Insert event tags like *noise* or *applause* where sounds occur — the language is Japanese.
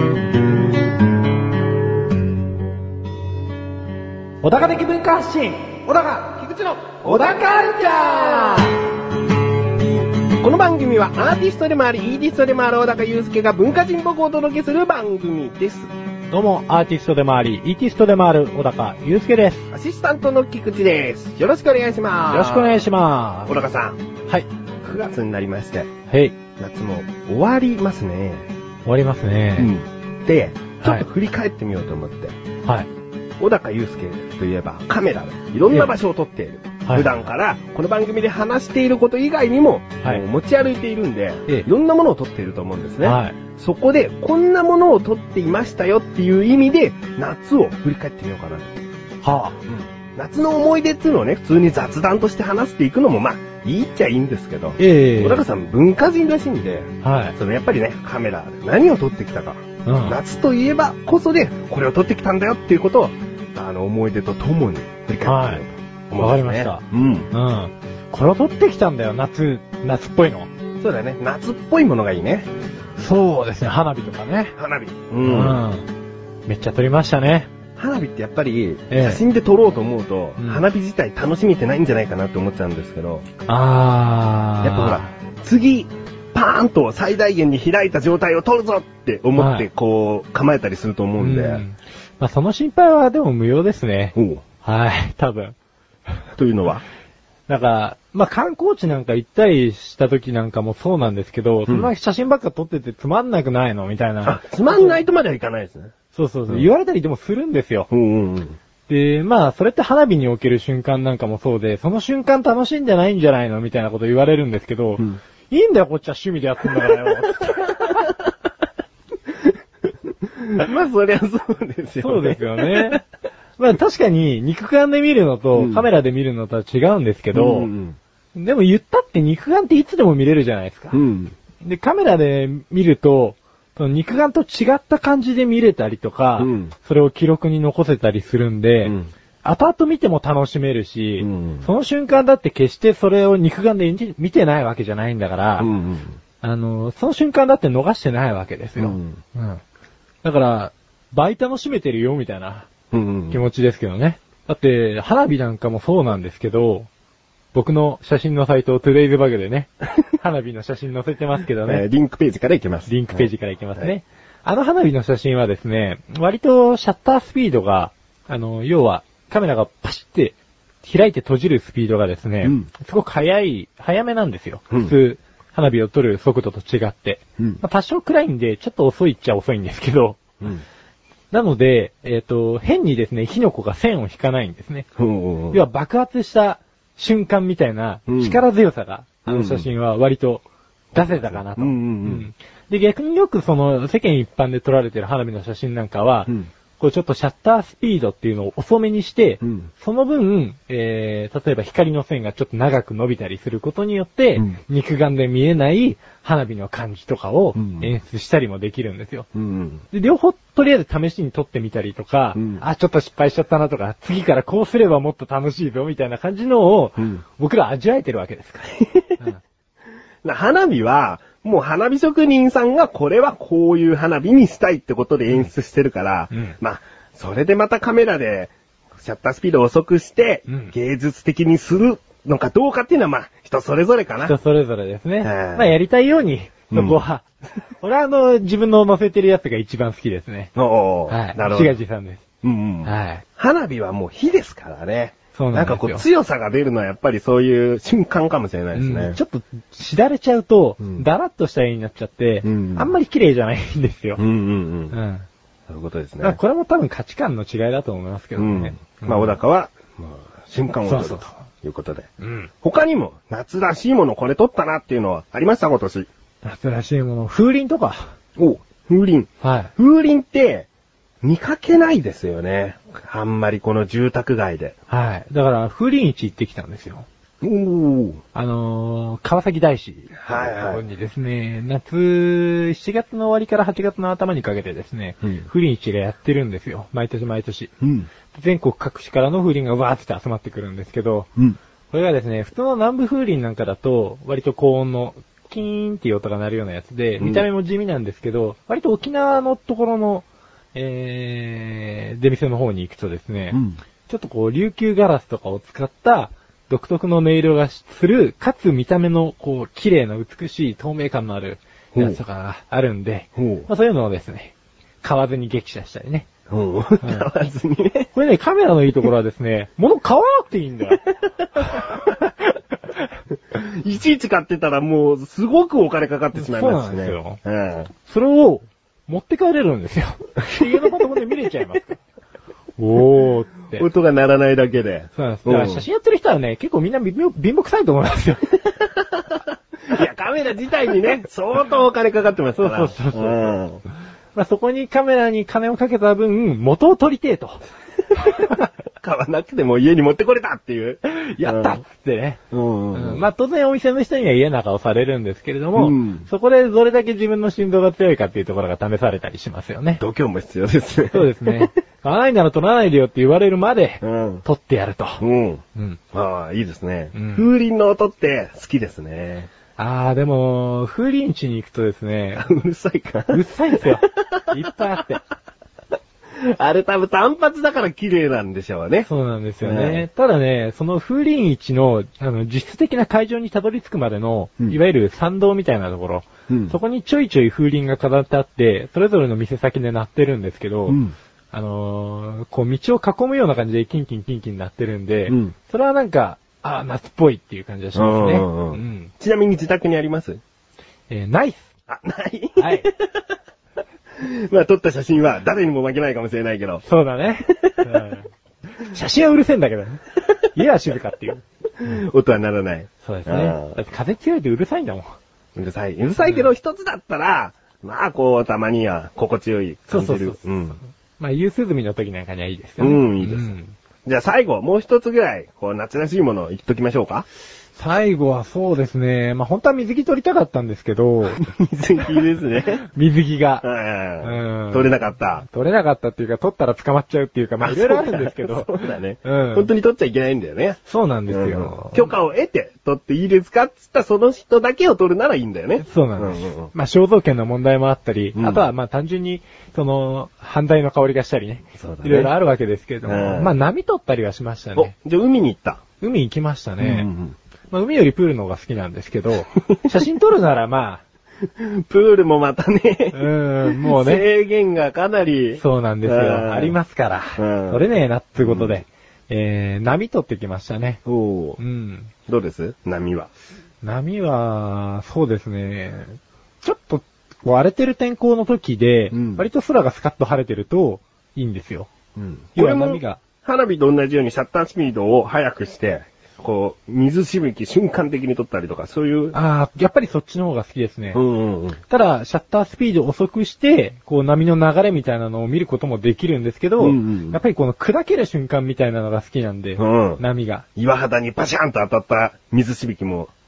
小高的文化発信小高菊池の小高カルチャーこの番組はアーティストでもありイーティストでもある小高祐介が文化人っぽくお届けする番組ですどうも、アーティストでもあり、イーティストでもある、小高祐介です。よアシスタントの菊池ですよろしくお願いしますろしくお願いいしま小高さんす。はい。 9月になりましてはい。終夏も終わりますね、わりますね。うんでちょっはいと振り返ってみようと思って、はい。小高祐介といえばカメラでいろんな場所を撮っている。はい普段からこの番組で話していること以外にも、はいもう持ち歩いているんで、ええいろんなものを撮っていると思うんですね。はい。そこでこんなものを撮っていましたよっていう意味で夏を振り返ってみようかなと。は夏の思い出っていうのをね、普通に雑談として話していくのもまあ、いいっちゃいいんですけどぁ。、ええ小高さん文化人らしいんで、はい。そのやっぱりね、カメラで何を撮ってきたか、うん。夏といえばこそで、これを撮ってきたんだよっていうことを、あの、思い出とともに振り返ってみようと思いすねはいわかうん。うん。これを取ってきたんだよ、夏、夏っぽいの。そうだね。夏っぽいものがいいね。そうですね、花火とかね。花火。うう。めっちゃ撮りましたね。花火ってやっぱり、ええ写真で撮ろうと思うと、うん花火自体楽しみてないんじゃないかなって思っちゃうんですけど、あー。やっぱほら、次、パーンと最大限に開いた状態を撮るぞって思っはて、いこう、構えたりすると思うんで、うんまあ、その心配はでも無用ですね。おうはい、多分。というのは、なんか、まあ、観光地なんか行ったりした時なんかもそうなんですけど、そんな写真ばっか撮っててつまんなくないのみたいなあ。、つまんないとまではいかないですね。そうそうそう。うん言われたりでもするんですよ。うんうんうん。で、まあ、それって花火における瞬間なんかもそうで、その瞬間楽しんでないんじゃないのみたいなこと言われるんですけど、うんいいんだよ、こっちは趣味でやってんだからよ。まあ、そりゃそうですよね。そうですよね。まあ、確かに肉眼で見るのと、うんカメラで見るのとは違うんですけけど、うんでも言ったって肉眼っていつでも見れるじゃないですか。うん。うんで、カメラで見ると、その肉眼と違った感じで見れたりとか、うんそれを記録に残せたりするんで、うん後々見ても楽しめるし、うんその瞬間だって決してそれを肉眼で見てないわけじゃないんだから、うんうん。あの、その瞬間だって逃してないわけですよ。うんうんだから、倍楽しめてるよ、みたいなうんうん気持ちですけどね。だって、花火なんかもそうなんですけど、僕の写真のサイト、トゥデイズバグで *laughs* ね、花火の写真載せてますけどねえー。リンクページからいきます。リンクページからいきますね。はいあの花火の写真はですね、割とシャッタースピードが、あの、要はカメラがパシって開いて閉じるスピードがですね、うんすごく速い、早めなんですよ。うん普通、花火を撮る速度と違って。うんまあ多少暗いんで、ちょっと遅いっちゃ遅いんですけど、うん。なので、えっ、と、変にですね、火の粉が線を引かないんですね。うんうん要は爆発した瞬間みたいなうん力強さが、あうのん写真は割と出せたかなと。うんうんうんうんで、逆によくその世間一般で撮られてる花火の写真なんかは、うんこうちょっとシャッタースピードっていうのを遅めにして、うんその分、えー、例えば光の線がちょっと長く伸びたりすることによって、うん肉眼で見えない花火の感じとかをうん演出したりもできるんですよ。うんで、両方とりあえず試しに撮ってみたりとか、うんあ、ちょっと失敗しちゃったなとか、次からこうすればもっと楽しいぞみたいな感じのを、うん僕ら味わえてるわけですから。 *laughs* うんな花火は、もう花火職人さんがこれはこういう花火にしたいってことで演出してるから、うんまあ、それでまたカメラでシャッタースピードを遅くしてうん、芸術的にするのかどうかっていうのはまあ、人それぞれかな。人それぞれですね。はいまあやりたいように、そ *laughs* こは。俺はあの、自分の載せてるやつが一番好きですね。おーはい。なるほど。志賀さんです。うんうんはい。花火はもう火ですからね。そうなんですよかこう強さが出るのはやっぱりそういう瞬間かもしれないですね。うんちょっと、しだれちゃうと、うんだらっとした絵になっちゃって、うんあんまり綺麗じゃないんですよ。うんうんううん。んそういうことですね。まあこれも多分価値観の違いだと思いますけどね。うん。まあ、小高は、まあ瞬間を撮るそうとそうそいうことで。うん。他にも、夏らしいものこれ撮ったなっていうのはありました、今年。夏らしいもの、風鈴とか。お風鈴。はい。風鈴って、見かけないですよね。あんまりこの住宅街で。はい。だから、風鈴市行ってきたんですよ。おー。あのー、川崎大師。はいはいここにですね、夏、7月の終わりから8月の頭にかけてですね、うん風鈴市がやってるんですよ。毎年毎年。うん。全国各地からの風鈴がわーって集まってくるんですけど、うん。これがですね、普通の南部風鈴なんかだと、割と高音の、キーンっていう音が鳴るようなやつで、うん見た目も地味なんですけど、割と沖縄のところの、えー、出店の方に行くとですね、うん。ちょっとこう、琉球ガラスとかを使った、独特の音色がする、かつ見た目の、こう、綺麗な美しい透明感のあるやつとかがあるんで、ほまあ、そういうのをですね、買わずに激写したりね。う。ほう。買わずにね。これね、カメラのいいところはです *laughs* ね、物買わなくていいんだよ。いちいち買ってたらもう、すごくお金かかってしまいますしね。そうなんですよ。それを、持って帰れるんですよ。家のパソコンで見れちゃいますから。おーって。うん。音が鳴らないだけで。そうなんです。だからうん写真やってる人はね、結構みんな貧乏貧乏くさいと思い *laughs* ますよ。いや、カメラ自体にね、相当お金かかってますから。そうそうそうそうん。まあそこにカメラに金をかけた分、元を取りて *laughs* えと。 *laughs* 買わなくても家に持ってこれたっていう。やったっつってね。うん。うん。うんまあ当然お店の人には嫌な顔されるんですけれども、うんそこでどれだけ自分の心臓が強いかっていうところが試されたりします *laughs* よね。度胸も必要ですね。そうです *laughs* ね。買わないなら取らないでよって言われるまで、うん。取ってやると。うん。うん。ああ、いいですね。うん風鈴の音って好きですね。あー、でも、風鈴地に行くとですね、 *laughs* うるさいか。うっさいんですよ。いっぱいあって。あれ多分単発だから綺麗なんでしょうね。そうなんですよねね。ただね、その風鈴市の、あの、実質的な会場にたどり着くまでの、うんいわゆる参道みたいなところ、うんそこにちょいちょい風鈴が飾ってあって、それぞれの店先で鳴ってるんですけど、うんあのーこう道を囲むような感じでキンキンキンキン鳴ってるんで、うんそれはなんか、あー夏っぽいっていう感じがしますうね。んうんうんんちなみに自宅にありますえーナイスあ、ない。 *laughs* はい。まあ撮った写真は誰にも負けないかもしれないけど。そうだね。うん写真はうるせえんだけどね。家は静かっていう。音は鳴らない。そうですあね。ーだって風強いとうるさいんだもん。うるさい。うるさいけど一つだったら、まあこう、たまには心地よい感じる。そうそうそうそううん。まあ、夕涼みの時なんかにはいいですよね。うんいいですんじゃあ最後、もう一つぐらい、こう、夏らしいものを言っときましょう *laughs* か。最後はそうですね。まあ、本当は水着取りたかったんです *laughs* けど、水着です *laughs* ね。水着がう。うんん取れなかった。取れなかったっていうか、取ったら捕まっちゃうっていうか、まあ、いろいろあるんですけど。 *laughs* そうだね。うん本当に取っちゃいけないんだよね。そうなんですうよん。許可を得て取っていいですかっつったらその人だけを取るならいいんだよね。そうなんです。うんうんうんまあ、肖像権の問題もあったり、うんあとは、まあ、単純に、その、犯罪の香りがしたりね。そうだねいろいろあるわけですけれども、うんまあ、波取ったりはしましたおね。、じゃあ海に行った。海行きましたね。うんまあ、海よりプールの方が好きなんです *laughs* けど、写真撮るならまうんプールもまたあ、ね、うん、もうね。 *laughs* 制限がかなり。そうなんですうんよ。ありますから。うん取れねえなってことで、えー、波取ってきましたね。おうーん。どうです波は。波は、そうですね。ちょっと、こう荒れてる天候の時で、うん割と空がスカッと晴れてると、いいんですよ。これ要はも波が、花火と同じようにシャッタースピードを速くして、こう、水しぶき瞬間的に撮ったりとか、そういう。ああ、やっぱりそっちの方が好きですね。んうんうん。ただ、シャッタースピード遅くして、こう波の流れみたいなのを見ることもできるんですけど、うんうんやっぱりこの砕ける瞬間みたいなのが好きなんで、うん波が。岩肌にパシャンと当たった水しぶきも、